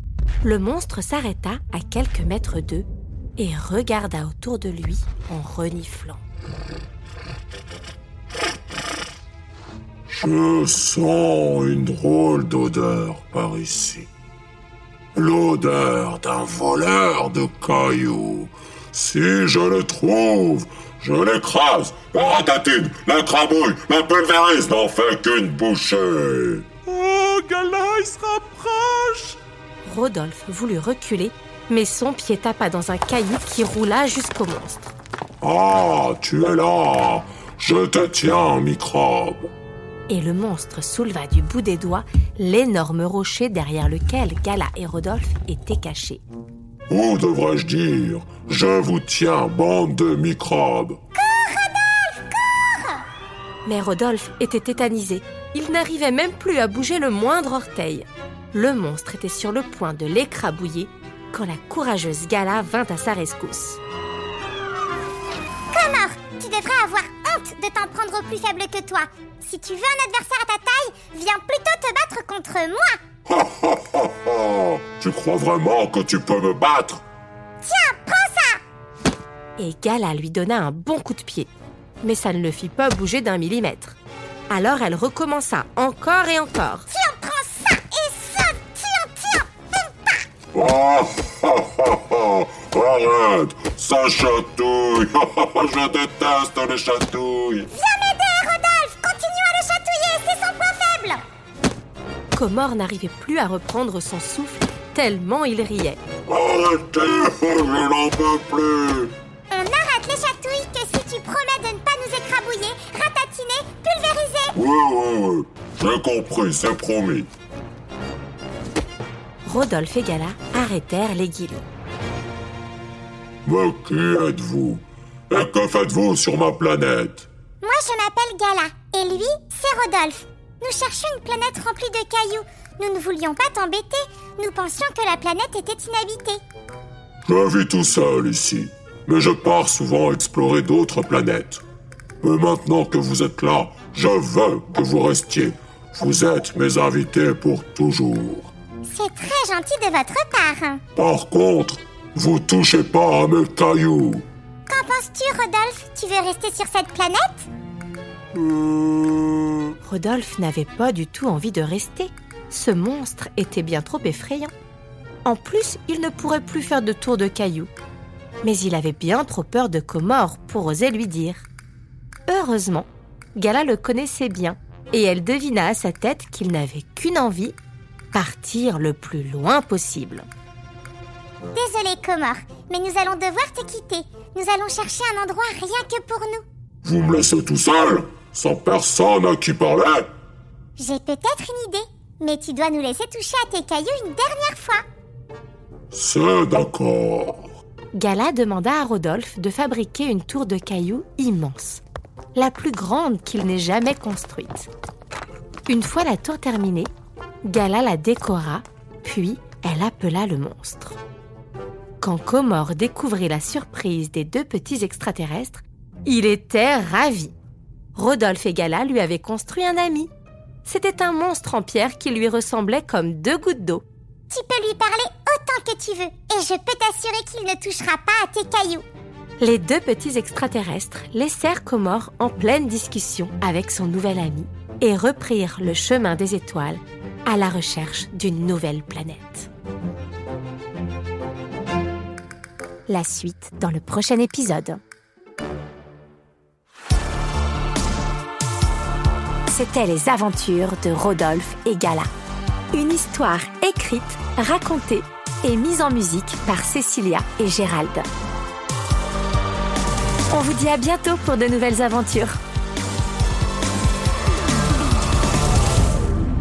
Le monstre s'arrêta à quelques mètres d'eux et regarda autour de lui en reniflant. Je sens une drôle d'odeur par ici. L'odeur d'un voleur de cailloux. Si je le trouve, je l'écrase, la ratatine, la crabouille, la pulvérise n'en fait qu'une bouchée. Oh, Gala, il se rapproche Rodolphe voulut reculer, mais son pied tapa dans un caillou qui roula jusqu'au monstre. Ah, tu es là. Je te tiens, microbe. Et le monstre souleva du bout des doigts l'énorme rocher derrière lequel Gala et Rodolphe étaient cachés. Ou devrais-je dire, je vous tiens, bande de microbes. Mais Rodolphe était tétanisé. Il n'arrivait même plus à bouger le moindre orteil. Le monstre était sur le point de l'écrabouiller quand la courageuse Gala vint à sa rescousse. Comor, tu devrais avoir honte de t'en prendre au plus faible que toi. Si tu veux un adversaire à ta taille, viens plutôt te battre contre moi. Tu crois vraiment que tu peux me battre? Tiens, prends ça Et Gala lui donna un bon coup de pied. Mais ça ne le fit pas bouger d'un millimètre. Alors elle recommença encore et encore. Tiens, prends ça et ça Tiens, tiens oh, oh. Arrête, ça chatouille. Je déteste les chatouilles. Comor n'arrivait plus à reprendre son souffle tellement il riait. Arrêtez, je n'en peux plus. On arrête les chatouilles que si tu promets de ne pas nous écrabouiller, ratatiner, pulvériser Oui, oui, oui. J'ai compris, c'est promis. Rodolphe et Gala arrêtèrent les guillemets. Mais qui êtes-vous? Et que faites-vous sur ma planète? Moi, je m'appelle Gala, et lui, c'est Rodolphe. Nous cherchions une planète remplie de cailloux. Nous ne voulions pas t'embêter. Nous pensions que la planète était inhabitée. Je vis tout seul ici, mais je pars souvent explorer d'autres planètes. Mais maintenant que vous êtes là, Je veux que vous restiez. Vous êtes mes invités pour toujours. C'est très gentil de votre part. Par contre, vous touchez pas à mes cailloux. Qu'en penses-tu, Rodolphe? Tu veux rester sur cette planète? Rodolphe n'avait pas du tout envie de rester. Ce monstre était bien trop effrayant. En plus, il ne pourrait plus faire de tour de cailloux. Mais il avait bien trop peur de Comore pour oser lui dire. Heureusement, Gala le connaissait bien et elle devina à sa tête qu'il n'avait qu'une envie, partir le plus loin possible. Désolé, Comore, mais nous allons devoir te quitter. Nous allons chercher un endroit rien que pour nous. Vous me laissez tout seul, sans personne à qui parler. J'ai peut-être une idée, mais tu dois nous laisser toucher à tes cailloux une dernière fois. C'est d'accord. Gala demanda à Rodolphe de fabriquer une tour de cailloux immense, la plus grande qu'il n'ait jamais construite. Une fois la tour terminée, Gala la décora, puis elle appela le monstre. Quand Comore découvrit la surprise des deux petits extraterrestres, il était ravi. Rodolphe et Gala lui avaient construit un ami. C'était un monstre en pierre qui lui ressemblait comme deux gouttes d'eau. Tu peux lui parler autant que tu veux, et je peux t'assurer qu'il ne touchera pas à tes cailloux. Les deux petits extraterrestres laissèrent Comore en pleine discussion avec son nouvel ami et reprirent le chemin des étoiles à la recherche d'une nouvelle planète. La suite dans le prochain épisode. C'était les aventures de Rodolphe et Gala. Une histoire écrite, racontée et mise en musique par Cécilia et Gérald. On vous dit à bientôt pour de nouvelles aventures.